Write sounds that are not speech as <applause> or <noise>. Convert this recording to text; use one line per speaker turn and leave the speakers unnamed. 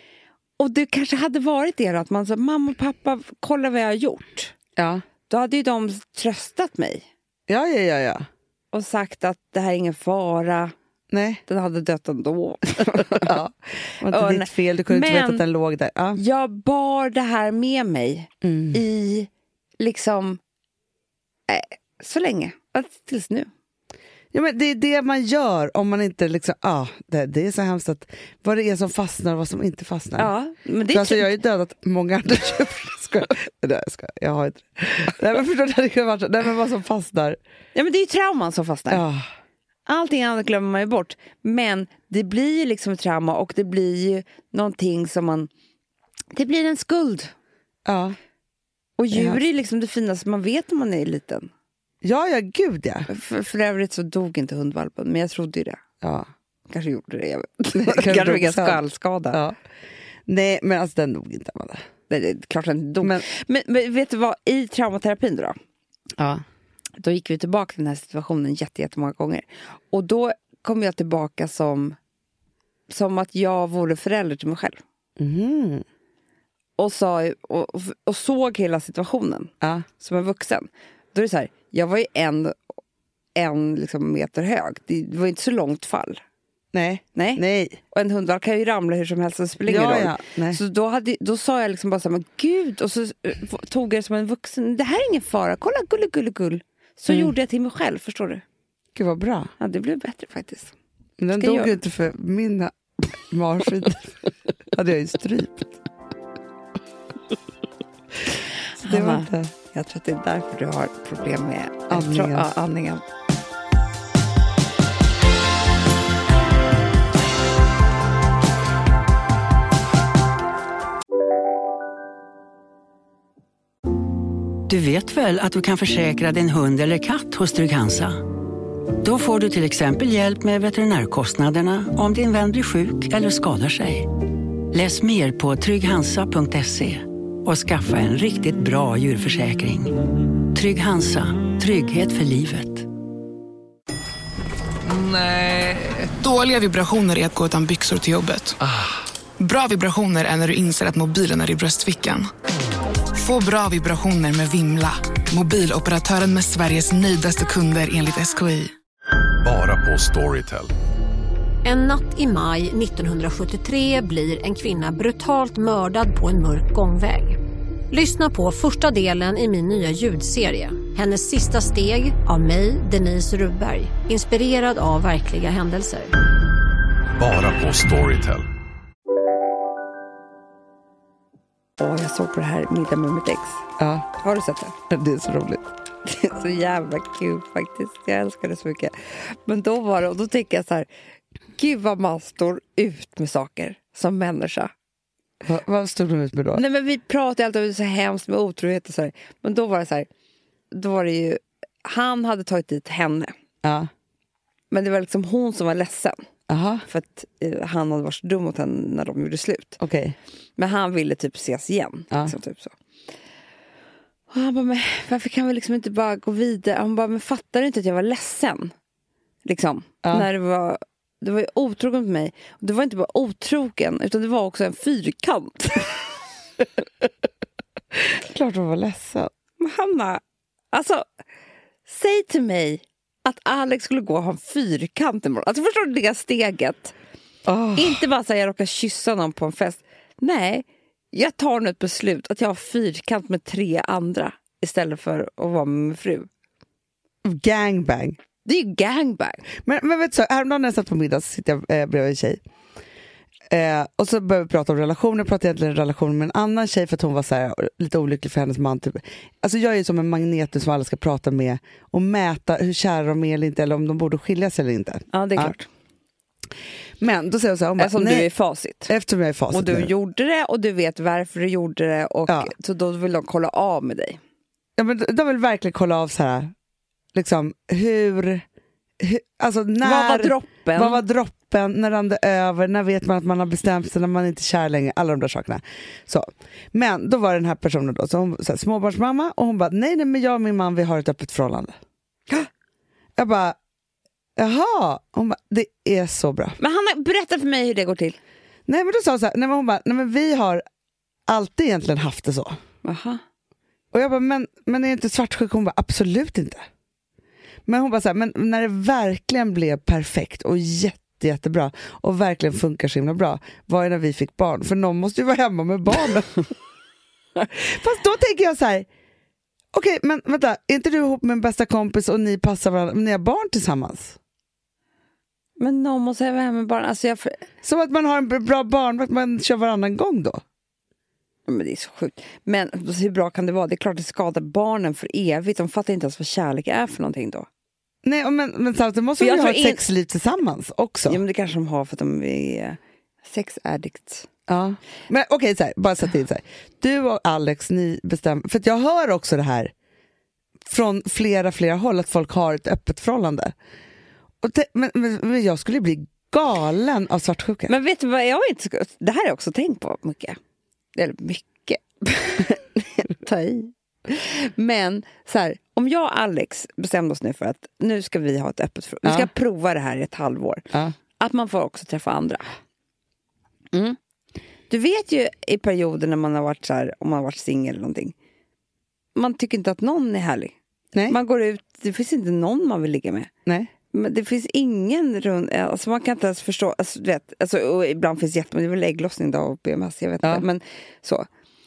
och det kanske hade varit det då, att man sa, mamma och pappa, kolla vad jag har gjort.
Ja.
Då hade ju de tröstat mig
Ja, ja, ja, ja.
och sagt att det här är ingen fara,
Nej.
den hade dött ändå.
Ja. Det var inte
Örn.
ditt fel, du kunde inte
Men-
veta att den låg där. Ja.
Jag bar det här med mig
Mm.
i, liksom, eh, så länge. Att- Tills nu.
Ja, men det är det man gör om man inte liksom, ah, det, det är så hemskt att vad det är som fastnar och vad som inte fastnar.
Ja, men det
För
är
alltså,
kul.
jag har ju dödat många andra <laughs> djur. Skojar. Nej, jag skojar. Jag har inte Nej, men förstår du? Det kan vara så- Nej, men vad som fastnar.
Ja, men det är ju trauman som fastnar.
Ja.
Allting annat glömmer man ju bort. Men det blir ju liksom ett trauma och det blir ju någonting som man... Det blir en skuld.
Ja.
Och
är
djur är liksom det finaste man vet när man är liten.
ja, ja, gud ja.
För, för övrigt så dog inte hundvalpen, men jag trodde ju det.
ja.
Kanske gjorde det. Jag
dog
<laughs>
<laughs>
kanske fick en
sen.
skallskada.
ja. Nej, men alltså den dog inte, Amanda.
Nej, det är klart den inte dog. Men,
Men-
men, vet du vad, i traumaterapin då, då?
Ja.
Då gick vi tillbaka till den här situationen jätte- jättemånga gånger. Och då kom jag tillbaka som, som att jag vore förälder till mig själv.
Mhm.
och, sa, och, och såg hela situationen
Ja.
som en vuxen. Då är det så här, jag var ju en, en liksom meter hög. Det var ju inte så långt fall.
Nej.
Nej.
Nej.
Och en hundvalp kan ju ramla hur som helst, så det spelar ingen
Ja,
roll.
ja. Nej.
Så då, hade, då sa jag liksom bara så här, men gud, och så eh, tog jag det som en vuxen. Det här är ingen fara, kolla gulle, gulle, gull. Så
Mm.
gjorde jag till mig själv, förstår du?
Gud vad bra.
Ja, det blev bättre faktiskt.
Men den
Ska jag
dog
göra-
ju inte för mina <laughs> marsvin <laughs> hade jag ju <laughs> strypt. Så det var
Hanna.
inte...
Jag tror att det är därför du har problem med
Andningen.
andningen. Ja, andningen.
Du vet väl att du kan försäkra din hund eller katt hos Trygg-Hansa? Då får du till exempel hjälp med veterinärkostnaderna om din vän blir sjuk eller skadar sig. Läs mer på trygghansa.se och skaffa en riktigt bra djurförsäkring. Trygg-Hansa, trygghet för livet.
Dåliga vibrationer är att gå utan byxor till jobbet. Bra vibrationer är när du inser att mobilen är i bröstfickan. Få bra vibrationer med Vimla. Mobiloperatören med Sveriges nöjdaste kunder enligt SKI.
Bara på Storytel.
En natt i maj 1973 blir en kvinna brutalt mördad på en mörk gångväg. Lyssna på första delen i min nya ljudserie. Hennes sista steg av mig, Denise Rubberg. Inspirerad av verkliga händelser.
Bara på Storytel.
Och jag såg på det här Middag med mitt ex.
Ja,
Har du sett det?
<laughs> det är så roligt.
Det är så jävla kul faktiskt. Jag älskar det så mycket. Men då var det, och då tänker jag så här, gud vad man står ut med saker som människa.
Vad, vad stod de ut med då?
Nej men vi pratar ju alltid om det är så hemskt med otrohet och så här. Men då var det så här, då var det ju, han hade tagit dit henne.
Ja.
Men det var liksom hon som var ledsen
Aha,
för att eh, han hade varit så dum mot henne när de gjorde slut.
okej.
Men han ville typ ses igen.
Ja.
Liksom, typ så. Och han bara, men varför kan vi liksom inte bara gå vidare? Han bara, men fattar du inte att jag var ledsen? Liksom,
Ja.
när det var... Det var ju otrogen mot mig. Och det var inte bara otrogen, utan det var också en fyrkant.
<laughs> Klart hon var ledsen.
Men Hanna, alltså, säg till mig att Alex skulle gå och ha en fyrkant imorgon. Alltså förstår du det steget?
Åh,
Inte bara säga jag råkar kyssa någon på en fest. Nej, jag tar nu ett beslut att jag har fyrkant med tre andra istället för att vara med min fru.
gangbang.
Det är ju gangbang.
Men, men vet du, så, häromdagen när jag satt på middag så sitter jag eh, bredvid en tjej. Eh, och så började vi prata om relationer, pratade egentligen relation med en annan tjej för att hon var så här, lite olycklig för hennes man. Typ. Alltså jag är ju som en magnet nu som alla ska prata med och mäta hur kära de är eller inte, eller om de borde skilja sig eller inte.
Ja, det är
Ja.
klart.
Men då säger hon så här, hon bara,
Eftersom
nej, Eh,
du är i facit.
eftersom jag är i facit
Och du
nu.
gjorde det och du vet varför du gjorde det. Och
Ja.
Så då vill de kolla av med dig.
ja, men de- de vill verkligen kolla av så här, liksom hur, hur alltså när...
Vad var droppen?
Vad var droppen? När rann det över? När vet man att man har bestämt sig? När man inte är kär längre? Alla de där sakerna. Så. Men då var det den här personen då, så hon, så här, småbarnsmamma och hon bara, nej, nej men jag och min man vi har ett öppet förhållande. Jag bara, jaha? Hon bara, det är så bra.
Men Hanna, berätta för mig hur det går till.
Nej men då sa hon så här, nej, men hon bara, nej men vi har alltid egentligen haft det så.
Aha.
Och jag bara, men, men är jag inte svartsjuk? Hon bara, absolut inte. Men hon bara så här, men när det verkligen blev perfekt och jätte, jättebra och verkligen funkar så himla bra var ju när vi fick barn, för någon måste ju vara hemma med
<laughs>
barnen. Fast då tänker jag så här, okej men vänta, är inte du ihop med en bästa kompis och ni passar varandra, men ni har barn tillsammans?
Men någon måste vara hemma med barnen. Alltså jag... för-
Som att man har en b- bra barnvakt, man kör varannan gång då.
Men det är så sjukt. Men hur bra kan det vara? Det är klart det skadar barnen för evigt. De fattar inte ens vad kärlek är för någonting då.
Nej, och men, men samtidigt måste
För
vi
jag
ha
tror
ett
in-
sexliv tillsammans också.
Ja, men det kanske de har för att de är sex addicts.
Ja. Men okej, så här, bara sätta in så här. Du och Alex, ni bestämmer. För att jag hör också det här från flera, flera håll att folk har ett öppet förhållande. Och te- men, men, men jag skulle bli galen av svartsjuka.
Men vet du vad jag inte ska... Det här har jag också tänkt på mycket. Eller mycket. <laughs> Ta i. Men så här, om jag och Alex bestämde oss nu för att nu ska vi ha ett öppet förhållande. Vi
Ja.
ska prova det här i ett halvår.
Ja.
Att man får också träffa andra. Mm. Du vet ju i perioder när man har varit så här, om man har varit singel eller någonting. Man tycker inte att någon är härlig.
Nej,
Man går ut, det finns inte någon man vill ligga med.
nej.
Men det finns ingen rund... Alltså man kan inte ens förstå. Alltså, du vet, alltså, och ibland finns det jättemånga... Det är väl ägglossning då och PMS, jag vet
Ja.
inte. Men så.